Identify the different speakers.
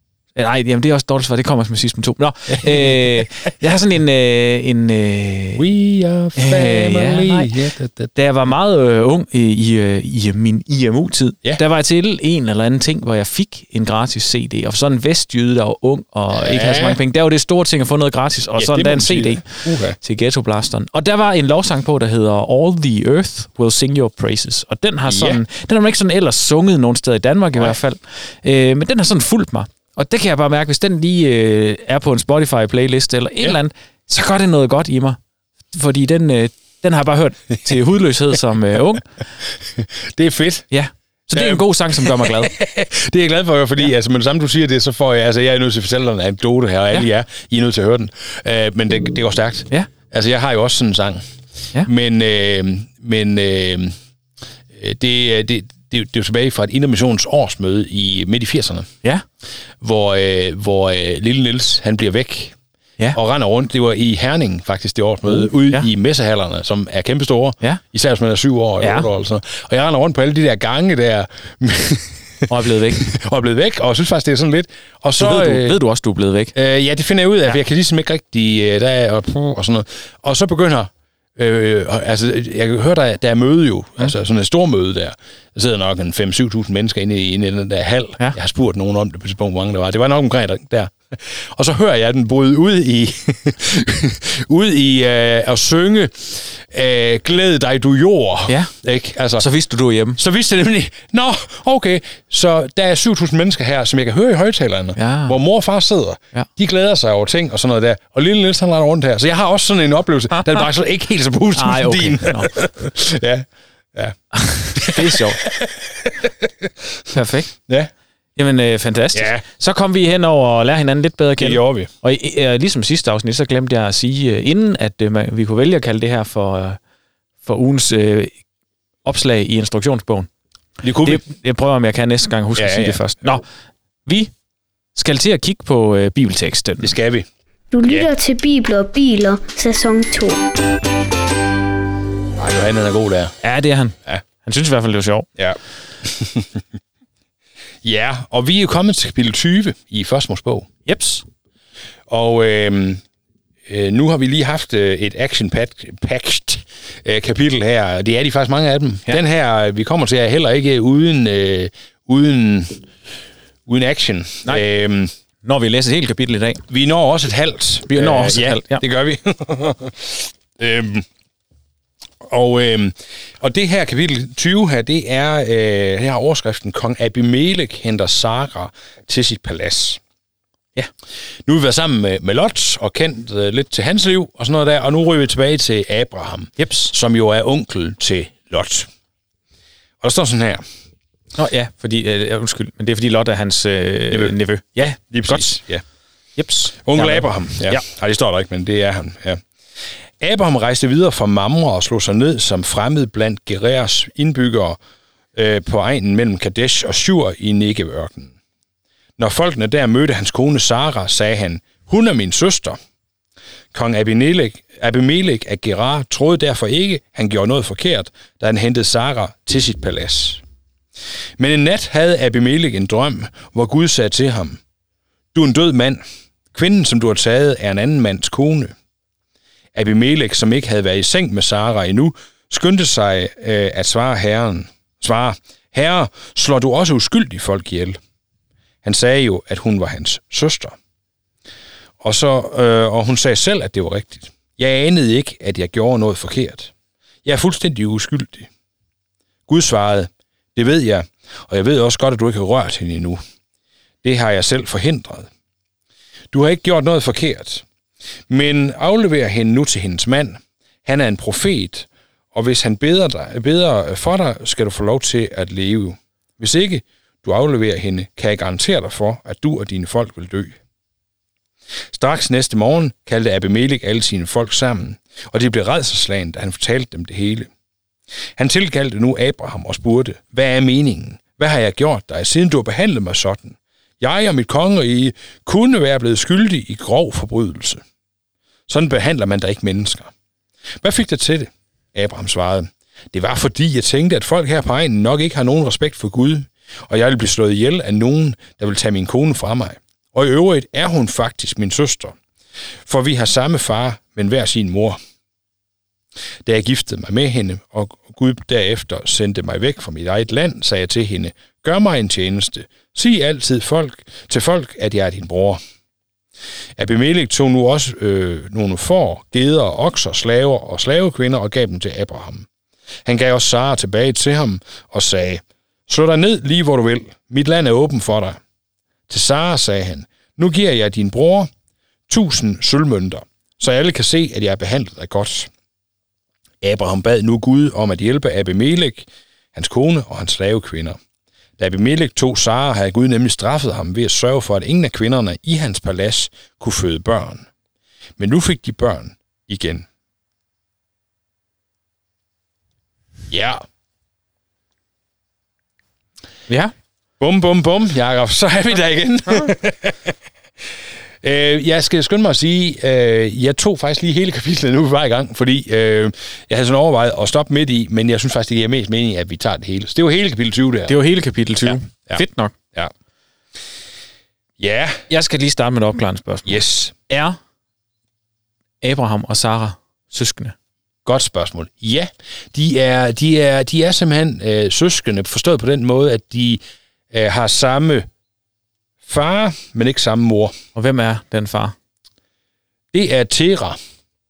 Speaker 1: Eh, Nej, jamen, det er også et dårligt svar. Det kommer som sidst med to. Nå, øh, jeg har sådan en... Øh, en øh,
Speaker 2: We are
Speaker 1: Øh,
Speaker 2: family.
Speaker 1: ja, nej.
Speaker 2: ja, da, da.
Speaker 1: Da jeg var meget øh, ung i, i, øh, i min IMU-tid,
Speaker 2: Ja.
Speaker 1: der var jeg til en eller anden ting, hvor jeg fik en gratis CD. Og for sådan en vestjyde, der var ung og ja.
Speaker 2: Ja.
Speaker 1: ikke havde så mange penge, der var det store ting at få noget gratis. Og ja,
Speaker 2: Ja,
Speaker 1: sådan
Speaker 2: det
Speaker 1: der
Speaker 2: må
Speaker 1: en
Speaker 2: man sige.
Speaker 1: CD
Speaker 2: Uha.
Speaker 1: til Ghetto Blasteren. Og der var en lovsang på, der hedder All the Earth Will Sing Your Praises. Og den har sådan, den har man ikke sådan ellers sunget nogen steder i Danmark i hvert fald. Øh, men den har sådan fulgt mig. Og det kan jeg bare mærke, hvis den lige øh, er på en Spotify-playlist eller et ja. eller andet, så gør det noget godt i mig. Fordi den, øh, den har jeg bare hørt til hudløshed som øh, ung.
Speaker 2: Det er fedt.
Speaker 1: Ja. Så det er en god sang, som gør mig glad.
Speaker 2: Det er jeg glad for, jo, fordi ja. altså, men det samme du siger det, så får jeg, altså jeg er nødt til at fortælle dig en anekdote her, og alle jer, I er nødt til at høre den. Øh, men det, det går stærkt.
Speaker 1: Ja.
Speaker 2: Altså, jeg har jo også sådan en sang.
Speaker 1: Ja.
Speaker 2: Men, øh, men øh, øh, det, det, det, det er jo- det er jo tilbage fra et intermissions årsmøde i midt i 80'erne,
Speaker 1: Ja.
Speaker 2: hvor, øh, hvor øh, Lille Nils han bliver væk
Speaker 1: Ja. Uh,
Speaker 2: og render rundt. Det var i Herning faktisk, det årsmøde, ude
Speaker 1: ja.
Speaker 2: ja. i messehallerne, som er kæmpestore.
Speaker 1: Ja.
Speaker 2: Især hvis man er syv år eller
Speaker 1: Ja.
Speaker 2: ja. otte år. Eller sådan. noget. Og jeg render rundt på alle de der gange der,
Speaker 1: Og er blevet væk.
Speaker 2: og er blevet væk, og jeg synes faktisk, det er sådan lidt. Og
Speaker 1: Du
Speaker 2: så,
Speaker 1: ved, du,
Speaker 2: øh,
Speaker 1: ved du også, du er blevet væk?
Speaker 2: Øh, ja, det finder jeg ud af, ja. for jeg kan ligesom ikke rigtig... Øh, der er, og, puh, og sådan noget. Og så begynder... Øh, og, altså, jeg kan høre, der, er- der er møde jo. Ja. Altså, sådan et stor møde der. Der sidder nok en 5-7.000 mennesker inde i, inde i den der hal.
Speaker 1: Ja.
Speaker 2: Ja. Jeg har spurgt nogen om det på et tidspunkt, hvor mange der var. Det var nok omkring der. der. Og så hører jeg den bryde ud i, ud i øh, at synge øh, Glæd dig, du jord.
Speaker 1: Ja.
Speaker 2: Ikke? Altså,
Speaker 1: Så vidste du, du er hjemme.
Speaker 2: så vidste jeg nemlig, nå, okay, så der er 7.000 mennesker her, som jeg kan høre i højtalerne,
Speaker 1: Ja.
Speaker 2: hvor mor og far sidder.
Speaker 1: Ja.
Speaker 2: De glæder sig over ting og sådan noget der. Og lille Niels, han render rundt her. Så jeg har også sådan en oplevelse, den var så ikke helt så positiv
Speaker 1: Nej,
Speaker 2: som
Speaker 1: okay.
Speaker 2: din.
Speaker 1: Nå,
Speaker 2: ja, ja,
Speaker 1: det er sjovt. Perfekt.
Speaker 2: ja,
Speaker 1: Jamen, øh, fantastisk.
Speaker 2: Ja.
Speaker 1: Så kom vi hen over og lærer hinanden lidt bedre at
Speaker 2: det
Speaker 1: kende.
Speaker 2: gjorde vi.
Speaker 1: Og i- øh, ligesom sidste afsnit, så glemte jeg at sige, øh, inden at øh, man- vi kunne vælge at kalde det her for, øh, for ugens øh, opslag i instruktionsbogen.
Speaker 2: Det kunne det, vi.
Speaker 1: Det, jeg prøver, om jeg kan næste gang huske ja,
Speaker 2: Ja,
Speaker 1: at sige ja.
Speaker 2: ja.
Speaker 1: det først. Nå, vi skal til at kigge på øh, bibelteksten.
Speaker 2: Det skal vi.
Speaker 3: Du lytter yeah. til Bibler og Biler, sæson 2.
Speaker 2: Nej, Johan han er god der.
Speaker 1: Ja, det er han.
Speaker 2: Ja.
Speaker 1: Han synes i hvert fald, det var sjovt.
Speaker 2: Ja. ja, og vi er jo kommet til kapitel 20 i Første Mos bog.
Speaker 1: Jeps.
Speaker 2: Og øh, øh, nu har vi lige haft øh, et action-packed øh, kapitel her, og det er de faktisk mange af dem. Ja. Den her, øh, vi kommer til, er heller ikke uden, øh, uden, uden action.
Speaker 1: Nej.
Speaker 2: Øhm,
Speaker 1: Når vi læser et helt kapitel i dag.
Speaker 2: vi når også et halvt. Øh,
Speaker 1: Vi når også et
Speaker 2: ja,
Speaker 1: halvt, ja.
Speaker 2: det gør vi. øhm, og, øhm, og det her kapitel 20 her, det er, øh, det har overskriften, Kong Abimelech henter Sara til sit palads.
Speaker 1: Ja.
Speaker 2: Nu har vi været sammen med, med Lot og kendt øh, lidt til hans liv og sådan noget der, og nu ryger vi tilbage til Abraham,
Speaker 1: Jeps.
Speaker 2: som jo er onkel til Lot. Og der står sådan her.
Speaker 1: Nå ja, fordi, øh, ja, undskyld, men det er fordi Lotte er hans øh,
Speaker 2: Nevø.
Speaker 1: nevø. Ja,
Speaker 2: Lige Godt. Ja.
Speaker 1: jeps.
Speaker 2: Onkel
Speaker 1: Ja,
Speaker 2: Abraham. Ja.
Speaker 1: Ja.
Speaker 2: ja. Nej, det står der ikke, men det er han. Ja. Abraham rejste videre fra Mamre og slog sig ned som fremmed blandt Gerers indbyggere øh, på egnen mellem Kadesh og Shur i Negev-ørkenen. Når folkene der mødte hans kone Sara, sagde han, hun er min søster. Kong Abimelech, Abimelech af Gerar troede derfor ikke, han gjorde noget forkert, da han hentede Sara til sit palads. Men en nat havde Abimelech en drøm, hvor Gud sagde til ham, du er en død mand. Kvinden, som du har taget, er en anden mands kone. Abimelech, som ikke havde været i seng med Sara endnu, skyndte sig øh, at svare herren. Svare, herre, slår du også uskyldige folk ihjel? Han sagde jo, at hun var hans søster. Og, så, øh, og hun sagde selv, at det var rigtigt. Jeg anede ikke, at jeg gjorde noget forkert. Jeg er fuldstændig uskyldig. Gud svarede, det ved jeg, og jeg ved også godt, at du ikke har rørt hende endnu. Det har jeg selv forhindret. Du har ikke gjort noget forkert, men aflever hende nu til hendes mand. Han er en profet, og hvis han beder, dig, beder for dig, skal du få lov til at leve. Hvis ikke du afleverer hende, kan jeg garantere dig for, at du og dine folk vil dø. Straks næste morgen kaldte Abimelech alle sine folk sammen, og de blev redselslagen, da han fortalte dem det hele. Han tilkaldte nu Abraham og spurgte, hvad er meningen? Hvad har jeg gjort dig, siden du har behandlet mig sådan? Jeg og mit kongerige kunne være blevet skyldige i grov forbrydelse. Sådan behandler man da ikke mennesker. Hvad fik dig til det? Abraham svarede. Det var fordi, jeg tænkte, at folk her på egnen nok ikke har nogen respekt for Gud, og jeg vil blive slået ihjel af nogen, der vil tage min kone fra mig. Og i øvrigt er hun faktisk min søster, for vi har samme far, men hver sin mor. Da jeg giftede mig med hende, og Gud derefter sendte mig væk fra mit eget land, sagde jeg til hende, gør mig en tjeneste. Sig altid folk, til folk, at jeg er din bror. Abimelech tog nu også øh, nogle får, geder, okser, slaver og slavekvinder og gav dem til Abraham. Han gav også Sara tilbage til ham og sagde, Slå dig ned lige hvor du vil. Mit land er åben for dig. Til Sara sagde han, nu giver jeg din bror 1000 sølvmønter, så alle kan se, at jeg har behandlet dig godt. Abraham bad nu Gud om at hjælpe Abimelech, hans kone og hans slavekvinder. Da Abimelech tog Sara, havde Gud nemlig straffet ham ved at sørge for, at ingen af kvinderne i hans palads kunne føde børn. Men nu fik de børn igen. Ja.
Speaker 1: Ja.
Speaker 2: Bum, bum, bum, Jakob. Så er vi der igen. Øh, jeg skal skynde mig at sige, øh, jeg tog faktisk lige hele kapitlet nu, vi var i gang, fordi øh, jeg havde sådan overvejet at stoppe midt i, men jeg synes faktisk, det giver mest mening, at vi tager det hele. Så det var hele kapitel 20 der.
Speaker 1: Det var hele kapitel 20.
Speaker 2: Ja,
Speaker 1: Ja,
Speaker 2: ja.
Speaker 1: ja. Fedt nok.
Speaker 2: Ja. Ja,
Speaker 1: Jeg skal lige starte med et opklarende spørgsmål.
Speaker 2: yes.
Speaker 1: Er Abraham og Sara søskende?
Speaker 2: Godt spørgsmål. Ja, de er, de er, de er simpelthen øh, søskende, forstået på den måde, at de øh, har samme far, men ikke samme mor.
Speaker 1: Og hvem er den far?
Speaker 2: Det er Tera,